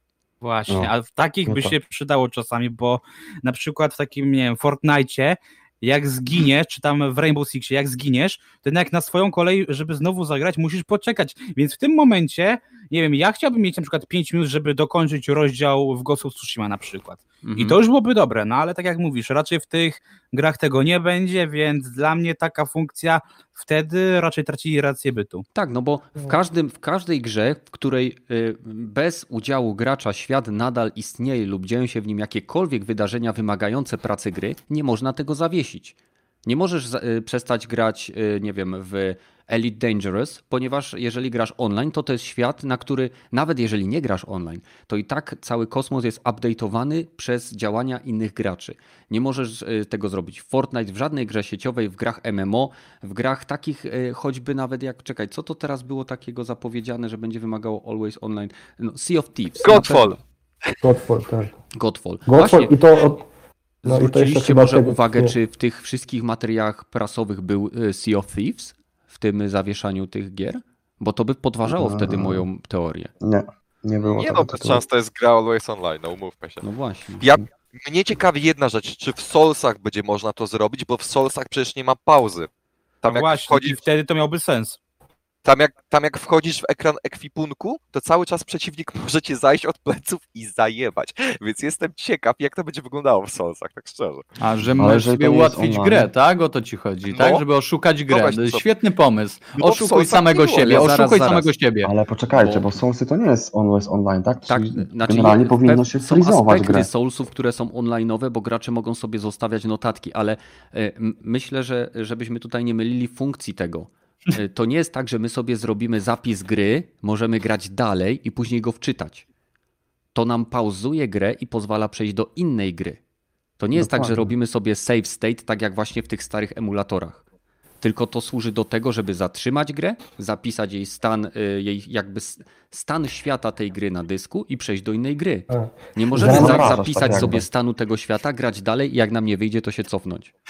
Właśnie, No. a w takich No by tak. się przydało czasami, bo na przykład w takim, nie wiem, Fortnite, jak zginiesz, czy tam w Rainbow Sixie, jak zginiesz, to jednak na swoją kolej, żeby znowu zagrać, musisz poczekać. Więc w tym momencie, nie wiem, ja chciałbym mieć na przykład 5 minut, żeby dokończyć rozdział w Ghost of Tsushima na przykład. I Mhm. to już byłoby dobre, no ale tak jak mówisz, raczej w tych grach tego nie będzie, więc dla mnie taka funkcja wtedy raczej traci rację bytu. Tak, no bo w, każdym, w każdej grze, w której y, bez udziału gracza świat nadal istnieje lub dzieją się w nim jakiekolwiek wydarzenia wymagające pracy gry, nie można tego zawiesić. Nie możesz y, przestać grać, y, nie wiem, w Elite Dangerous, ponieważ jeżeli grasz online, to to jest świat, na który nawet jeżeli nie grasz online, to i tak cały kosmos jest update'owany przez działania innych graczy. Nie możesz y, tego zrobić w Fortnite, w żadnej grze sieciowej, w grach MMO, w grach takich y, choćby nawet jak, czekaj, co to teraz było takiego zapowiedziane, że będzie wymagało Always Online? No, sea of Thieves. Godfall. Godfall, tak. Godfall. Godfall Właśnie, i to... Od... No zwróciliście może uwagę, nie. czy w tych wszystkich materiałach prasowych był y, Sea of Thieves? W tym zawieszaniu tych gier? Bo to by podważało No. wtedy moją teorię. Nie, nie było Nie no, bez tytułu. szans to jest gra Always Online, no umówmy się. No właśnie. Ja, mnie ciekawi jedna rzecz, czy w Soulsach będzie można to zrobić, bo w Soulsach przecież nie ma pauzy. Tam jak, Właśnie, wchodzisz, i wtedy to miałby sens. Tam, jak, tam jak wchodzisz w ekran ekwipunku, to cały czas przeciwnik może cię zajść od pleców i zajebać. Więc jestem ciekaw, jak to będzie wyglądało w Soulsach, tak szczerze. A, że możesz sobie nie ułatwić grę, tak? O to ci chodzi, No. tak? Żeby oszukać grę. Świetny pomysł. No Oszukuj samego nie było, siebie, ale zaraz, oszukuj zaraz. samego siebie. Ale poczekajcie, Bo- Soulsy to nie jest always online, tak? Tak, Czyli znaczy generalnie w powinno się są aspekty grę. Soulsów, które są online'owe, bo gracze mogą sobie zostawiać notatki, ale m- myślę, że żebyśmy tutaj nie mylili funkcji tego. E, To nie jest tak, że my sobie zrobimy zapis gry, możemy grać dalej i później go wczytać. To nam pauzuje grę i pozwala przejść do innej gry. To nie jest tak, że robimy sobie save state, tak jak właśnie w tych starych emulatorach. Tylko to służy do tego, żeby zatrzymać grę, zapisać jej stan, y, jej jakby stan świata tej gry na dysku i przejść do innej gry. A, Nie możemy za, Zamrażasz, zapisać tak sobie stanu tego świata, grać dalej i jak nam nie wyjdzie, to się cofnąć.